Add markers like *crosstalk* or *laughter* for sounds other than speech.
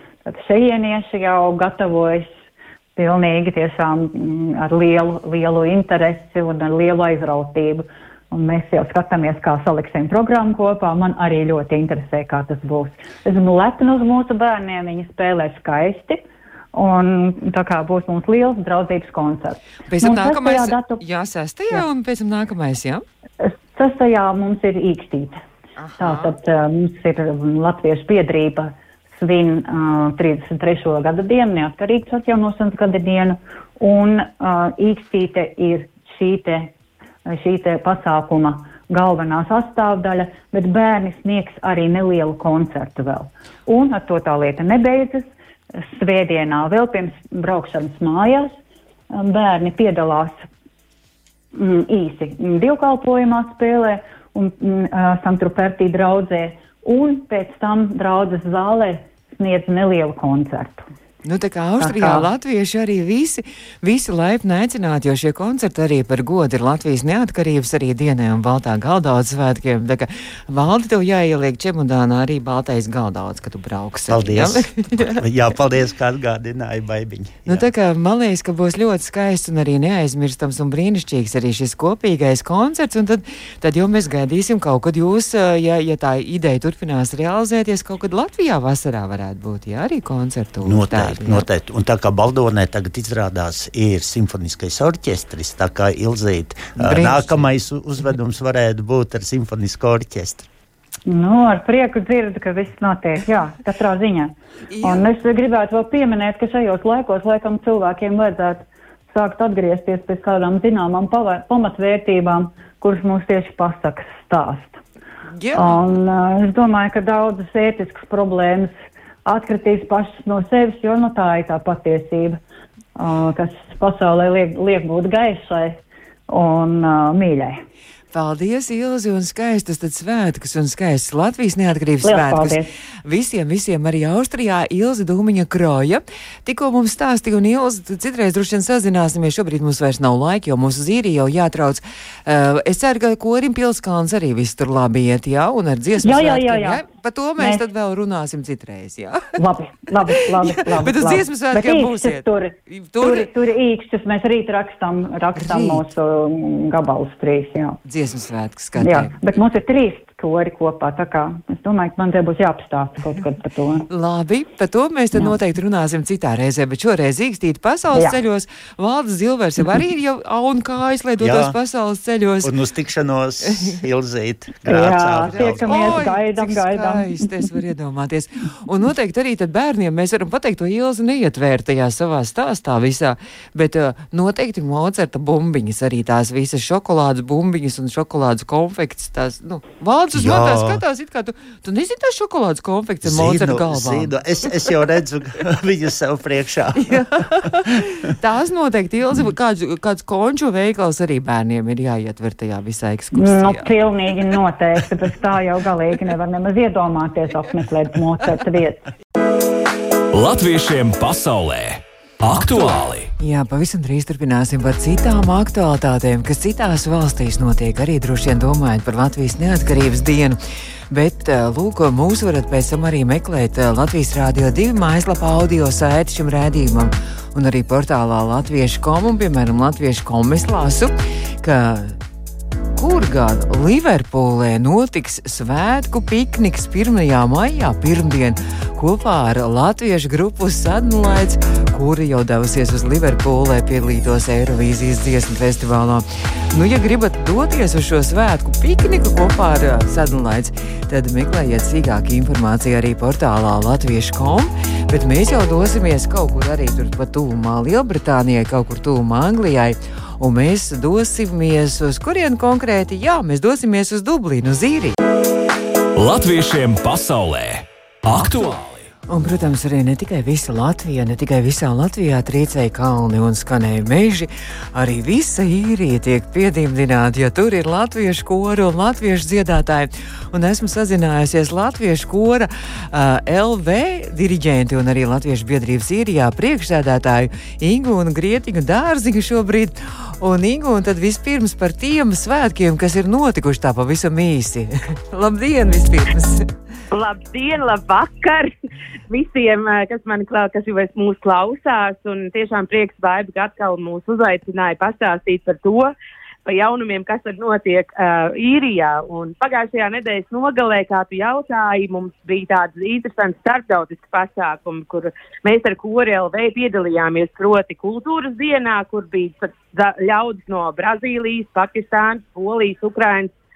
Tad šejienieši jau gatavojas pilnīgi tiešām mm, ar lielu, lielu interesi un ar lielu aizrautību. Un mēs jau skatāmies, kā saliksim programmu kopā. Man arī ļoti interesē, kā tas būs. Esmu lepna uz mūsu bērniem, viņi spēlē skaisti. Un tā kā būs mums liels draudzības koncerts. Pēc tam nākamais, datu... jā, sestajā, jā. un pēc tam nākamais, jā? Sestajā mums ir īkstīte. Tātad uh, mums ir Latviešu biedrība svin uh, 33. gada dienu, neatkarīgas atjaunošanas gada dienu, un uh, īkstīte ir šī te, šī pasākuma galvenā sastāvdaļa, bet bērni sniegs arī nelielu koncertu vēl. Un ar to tā lieta nebeidzas svētdienā, vēl pirms braukšanas mājās, um, bērni piedalās mm, īsi divkalpojumā spēlē un mm, uh, Santrupertī draudzē, un pēc tam draudzes zālē sniedz nelielu koncertu. Nu, tā kā Austrijā tā kā. latvieši arī visi, visi laipni aicināti, jo šie koncerti arī par godu ir Latvijas neatkarības arī dienai un baltā galdaudzes svētkiem. Tā kā valdi tev jāieliek čemodānā arī baltais galdaudzes, kad tu brauksi. Paldies! Ja? *laughs* Jā, paldies, kā atgādināja baibiņi. Nu, tā kā man liekas, ka būs ļoti skaists un arī neaizmirstams un brīnišķīgs arī šis kopīgais koncerts, un tad, tad jau mēs gaidīsim kaut kad jūs, ja, ja tā ideja turpinās realizēties, kaut kad Latvijā vasarā varētu būt, jā, arī koncertu. Noteikti noteikti, noteikti. Un tā kā Baldonē tagad izrādās ir simfoniskais orķestris, tā kā Ilzīt, Brīnišķi. nākamais uzvedums varētu būt ar simfonisko orķestri. Nu, ar prieku dzirdu, ka viss notiek, jā, katrā ziņā. Jā. Un es gribētu vēl pieminēt, ka šajos laikos laikam cilvēkiem vajadzētu sākt atgriezties pie kādām zināmām pamatvērtībām, kuras mums tieši pasakas stāsta. Jā. Un uh, es domāju, ka daudzas ētiskas problēmas atkritīs pašas no sevis, jo nu, tā ir tā patiesība, uh, kas pasaulē liek, liek būt gaisai un uh, mīļai. Paldies, Ilzi, un skaistas tad svētkus un skaistas Latvijas neatkarības Liels svētkus. Paldies. Visiem, visiem arī Austrijā Ilzi Dūmiņa kroja. Tikko mums stāstīja, un Ilzi, citreiz droši vien sazināsimies, šobrīd mums vairs nav laika, jo mūsu zīri jau jātrauc. Uh, es ceru, ka korim pilskalns arī viss tur labi iet, jā, un ar dziesmu jā, jā, jā, jā. jā. Par to mēs, mēs tad vēl runāsim citreiz, jā. *laughs* labi, labi, labi. labi *laughs* Bet uz dziesmu svētkiem būsiet. Tur, tur, tur, tur īkšķus mēs rīt rakstam, rakstam rīt. mūsu gabalus trīs, jā dziesmu svētku skatīt. Jā, bet mums ir trīs kori kopā. Es domāju, ka man te būs jāapstāsta kaut kas par to. Labi, par to mēs tad Jā. noteikti runāsim citā reizē, bet šoreiz īkstīt pasaules Jā. ceļos. Valdes Zilvers jau arī ir jau aun kājas, lai dotos Jā. pasaules ceļos. Un uz tikšanos *laughs* ilzīt. Jā, tiekamies, gaidam, gaidam. Es varu iedomāties. Un noteikti arī tad bērniem mēs varam pateikt, to Ilzi neietvērt tajā savā stāstā visā, bet uh, noteikti Mocerta bumbiņas, arī tās visas šokolādes bumbiņas un šokolādes konfekts, tās, nu, Valdes Mans uz matā skatās, it kā tu, tu nezini tās šokolādes konfekts ar Mozart galvā. Zinu, es, es jau redzu *laughs* viņu sev priekšā. *laughs* Tās noteikti ilzi, kāds, kāds konču veikals arī bērniem ir jāietver tajā visā ekskursijā. Nu, pilnīgi noteikti, bet tā jau galīgi nevar nemaz iedomāties apmeklēt Mozart vietu. Latviešiem pasaulē! Aktuāli! Jā, pavisam drīz turpināsim par citām aktuālitātēm, kas citās valstīs notiek, arī droši vien domājot par Latvijas neatkarības dienu. Bet, eh, lūk, mūs varat pēc tam arī meklēt eh, Latvijas Rādio 2 mājaslapā audio saiti šim rēdījumam un arī portālā Latviešu komu, piemēram, Latviešu komu es lasu, ka kur gan Liverpūlē notiks svētku pikniks 1. maijā, pirmdien, kopā ar latviešu grupu Sadnlaits, kuri jau devusies uz Liverpūlē piedalītos Eirovīzijas dziesmu festivālā. Nu, ja gribat doties uz šo svētku pikniku kopā ar uh, Sadnlaits, tad meklējiet sīkāku informāciju arī portālā latviešu.com, bet mēs jau dosimies kaut kur arī turpat tuvumā Lielbritānijai, kaut kur tuvumā Anglijai un mēs dosimies uz kurienu konkrēti? Jā, mēs dosimies uz Dublinu, uz Īriju. Latviešiem pasaulē aktuāli! Un, protams, arī ne tikai visa Latvija, ne tikai visā Latvijā trīcēja kalni un skanēja meži, arī visa īrija tiek piedimdināta, ja tur ir latviešu kora un latviešu dziedātāji. Un esmu sazinājusies latviešu kora uh, LV diriģenti un arī latviešu biedrības īrijā priekšsēdētāju Ingu un Grietiņu dārziņu šobrīd. Un, Ingu, un tad vispirms par tiem svētkiem, kas ir notikuši tā pavisam īsi. *laughs* Labdien, vispirms! Labdien, labvakar *laughs* visiem, eh, kas man kas jau mūs klausās. Un tiešām prieks, Baiba, ka atkal mūs uzaicināja pastāstīt par to, par jaunumiem, kas tad notiek uh, īrijā. Un pagājušajā nedēļas nogalē, kā tu jautāji, mums bija tāds interesants starptautisks pasākums, kur mēs ar Kori LV piedalījāmies proti kultūras dienā, kur bija ļaudis no Brazīlijas, Pakistānas, Polijas, Ukrainas